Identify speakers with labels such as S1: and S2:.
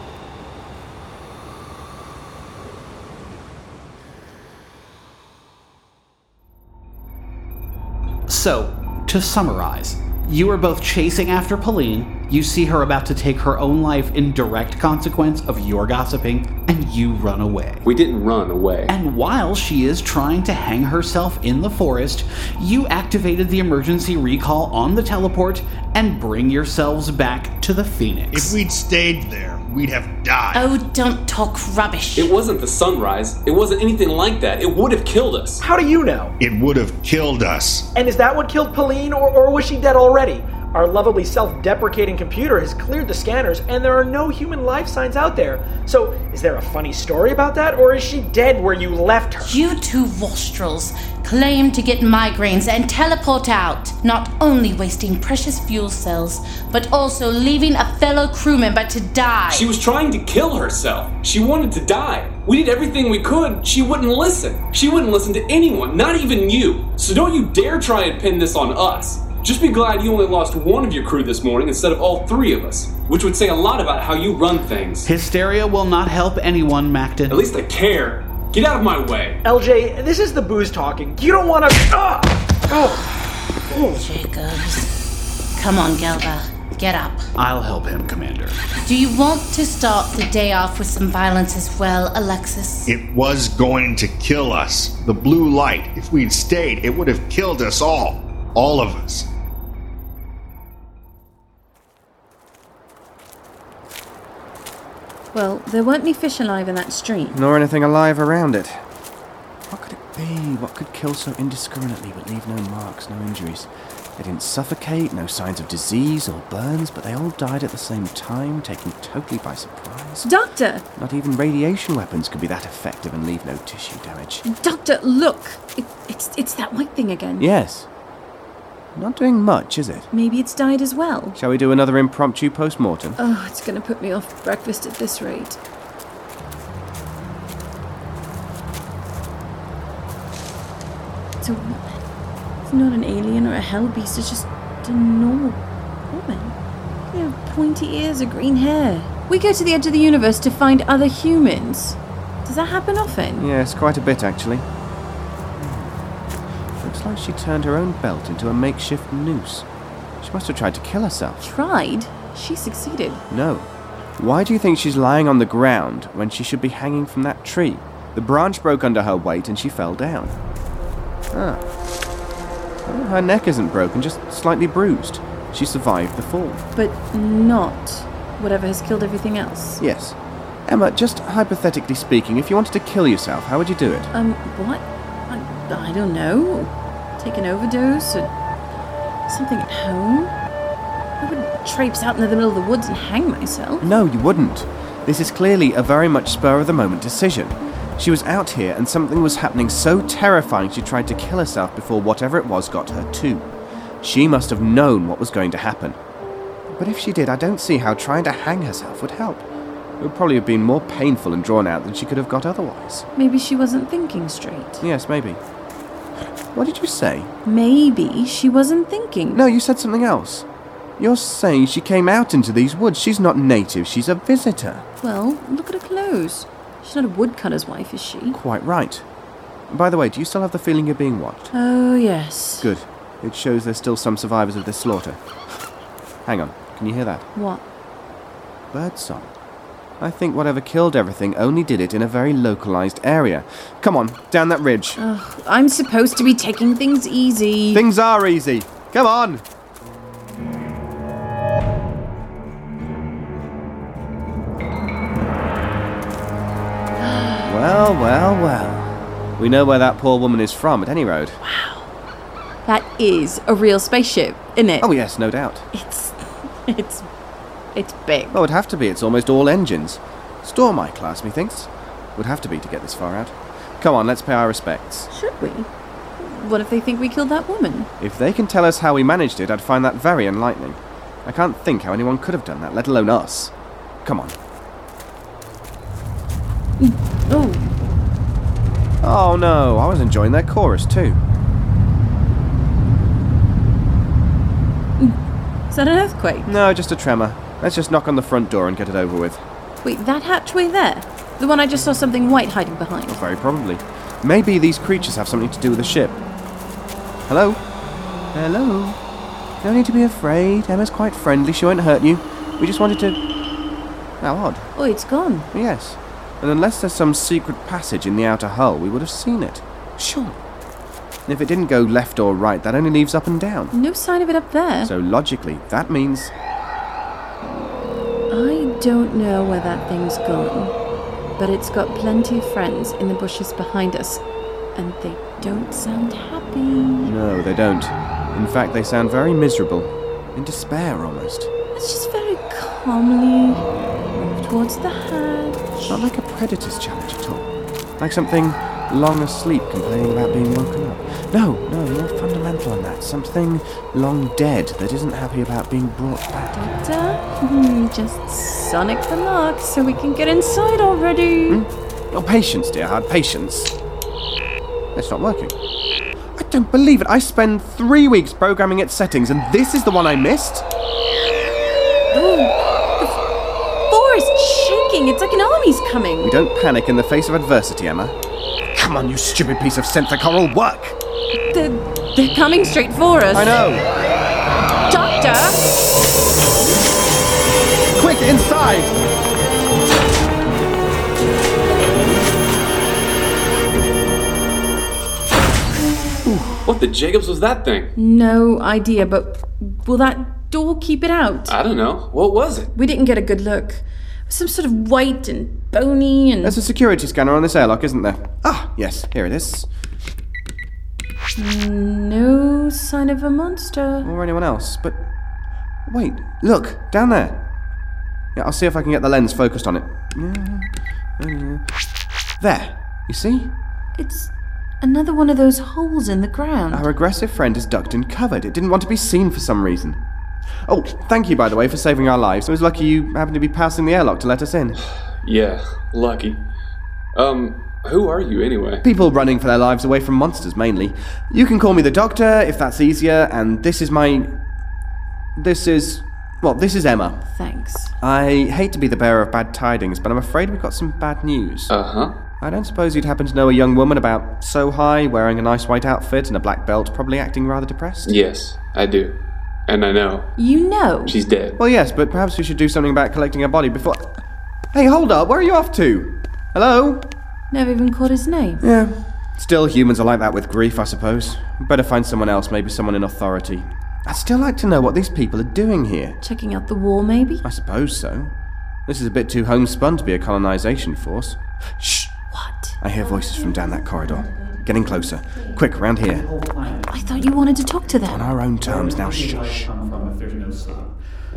S1: So, to summarize, you are both chasing after Pauline, you see her about to take her own life in direct consequence of your gossiping, and you run away.
S2: We didn't run away.
S1: And while she is trying to hang herself in the forest, you activated the emergency recall on the teleport and bring yourselves back to the Phoenix.
S3: If we'd stayed there, we'd have died.
S4: Oh, don't talk rubbish.
S2: It wasn't the sunrise. It wasn't anything like that. It would have killed us.
S5: How do you know?
S3: It would have killed us.
S5: And is that what killed Pauline, or, or was she dead already? Our lovably self deprecating computer has cleared the scanners, and there are no human life signs out there. So, is there a funny story about that, or is she dead where you left her?
S4: You two wastrels claim to get migraines and teleport out, not only wasting precious fuel cells, but also leaving a fellow crew member to die.
S2: She was trying to kill herself. She wanted to die. We did everything we could. She wouldn't listen. She wouldn't listen to anyone, not even you. So don't you dare try and pin this on us. Just be glad you only lost one of your crew this morning instead of all three of us, which would say a lot about how you run things.
S1: Hysteria will not help anyone, Macton.
S2: At least I care. Get out of my way.
S5: LJ, this is the booze talking. You don't wanna. Ah! Oh!
S4: Jacobs. Come on, Gelba. Get up.
S1: I'll help him, Commander.
S4: Do you want to start the day off with some violence as well, Alexis?
S3: It was going to kill us. The blue light, if we'd stayed, it would have killed us all. All of us.
S6: Well, there weren't any fish alive in that stream.
S7: Nor anything alive around it. What could it be? What could kill so indiscriminately but leave no marks, no injuries? They didn't suffocate, no signs of disease or burns, but they all died at the same time, taken totally by surprise.
S6: Doctor!
S7: Not even radiation weapons could be that effective and leave no tissue damage.
S6: Doctor, look! It, it's, it's that white thing again.
S7: Yes. Not doing much, is it?
S6: Maybe it's died as well.
S7: Shall we do another impromptu post mortem?
S6: Oh, it's gonna put me off breakfast at this rate. It's a woman. It's not an alien or a hell beast, it's just a normal woman. You know, pointy ears or green hair. We go to the edge of the universe to find other humans. Does that happen often?
S7: Yes, quite a bit actually. Looks like she turned her own belt into a makeshift noose. She must have tried to kill herself.
S6: Tried. She succeeded.
S7: No. Why do you think she's lying on the ground when she should be hanging from that tree? The branch broke under her weight and she fell down. Ah. Well, her neck isn't broken, just slightly bruised. She survived the fall.
S6: But not whatever has killed everything else.
S7: Yes. Emma, just hypothetically speaking, if you wanted to kill yourself, how would you do it?
S6: Um, what? I, I don't know. Take an overdose or something at home? I wouldn't traipse out into the middle of the woods and hang myself.
S7: No, you wouldn't. This is clearly a very much spur of the moment decision. She was out here and something was happening so terrifying she tried to kill herself before whatever it was got her too. She must have known what was going to happen. But if she did, I don't see how trying to hang herself would help. It would probably have been more painful and drawn out than she could have got otherwise.
S6: Maybe she wasn't thinking straight.
S7: Yes, maybe. What did you say?
S6: Maybe she wasn't thinking.
S7: No, you said something else. You're saying she came out into these woods. She's not native, she's a visitor.
S6: Well, look at her clothes. She's not a woodcutter's wife, is she?
S7: Quite right. By the way, do you still have the feeling you're being watched?
S6: Oh, yes.
S7: Good. It shows there's still some survivors of this slaughter. Hang on, can you hear that?
S6: What?
S7: Birdsong. I think whatever killed everything only did it in a very localized area. Come on, down that ridge.
S6: I'm supposed to be taking things easy.
S7: Things are easy. Come on. Well, well, well. We know where that poor woman is from at any road.
S6: that is a real spaceship, isn't it?
S7: Oh, yes, no doubt.
S6: It's. It's. It's big.
S7: Oh, it'd have to be. It's almost all engines. Store my class, methinks. Would have to be to get this far out. Come on, let's pay our respects.
S6: Should we? What if they think we killed that woman?
S7: If they can tell us how we managed it, I'd find that very enlightening. I can't think how anyone could have done that, let alone us. Come on.
S6: Oh,
S7: Oh no, I was enjoying their chorus too.
S6: is that an earthquake?
S7: No, just a tremor. Let's just knock on the front door and get it over with.
S6: Wait, that hatchway there? The one I just saw something white hiding behind.
S7: Very probably. Maybe these creatures have something to do with the ship. Hello? Hello? No need to be afraid. Emma's quite friendly. She won't hurt you. We just wanted to. How odd.
S6: Oh, it's gone.
S7: Yes. And unless there's some secret passage in the outer hull, we would have seen it. Sure. And if it didn't go left or right, that only leaves up and down.
S6: No sign of it up there.
S7: So logically, that means.
S6: I don't know where that thing's gone, but it's got plenty of friends in the bushes behind us, and they don't sound happy.
S7: No, they don't. In fact, they sound very miserable. In despair, almost.
S6: Let's just very calmly move towards the hatch.
S7: Not like a predator's challenge at all. Like something long asleep complaining about being woken up. No, no, more fundamental than that. Something long dead that isn't happy about being brought back.
S6: Doctor, hmm, just sonic the lock so we can get inside already.
S7: Oh, patience, dear heart, patience. It's not working. I don't believe it. I spend three weeks programming its settings, and this is the one I missed?
S6: Forest shaking. It's like an army's
S7: We
S6: coming.
S7: don't panic in the face of adversity, Emma. Come on, you stupid piece of synthocoral work!
S6: They're, they're coming straight for us.
S7: I know!
S6: Doctor.
S7: Quick, inside!
S2: What the Jacobs was that thing?
S6: No idea, but will that door keep it out?
S2: I don't know. What was it?
S6: We didn't get a good look. Some sort of white and bony and.
S7: There's a security scanner on this airlock, isn't there? Ah, yes, here it is.
S6: No sign of a monster.
S7: or anyone else, but. Wait, look, down there. Yeah, I'll see if I can get the lens focused on it. There, you see?
S6: It's another one of those holes in the ground.
S7: Our aggressive friend is ducked and covered. It didn't want to be seen for some reason. Oh, thank you, by the way, for saving our lives. It was lucky you happened to be passing the airlock to let us in.
S2: Yeah, lucky. Um, who are you anyway?
S7: People running for their lives away from monsters, mainly. You can call me the doctor if that's easier, and this is my. This is. Well, this is Emma.
S6: Thanks.
S7: I hate to be the bearer of bad tidings, but I'm afraid we've got some bad news.
S2: Uh huh.
S7: I don't suppose you'd happen to know a young woman about so high, wearing a nice white outfit and a black belt, probably acting rather depressed?
S2: Yes, I do. And I know.
S6: You know.
S2: She's dead.
S7: Well, yes, but perhaps we should do something about collecting her body before. Hey, hold up, where are you off to? Hello?
S6: Never even caught his name.
S7: Yeah. Still, humans are like that with grief, I suppose. Better find someone else, maybe someone in authority. I'd still like to know what these people are doing here.
S6: Checking out the war, maybe?
S7: I suppose so. This is a bit too homespun to be a colonization force. Shh!
S6: What?
S7: I hear voices from down that corridor. Getting closer. Quick, round here.
S6: I thought you wanted to talk to
S7: On
S6: them.
S7: our own terms, now shush.
S1: come from if there's no storm.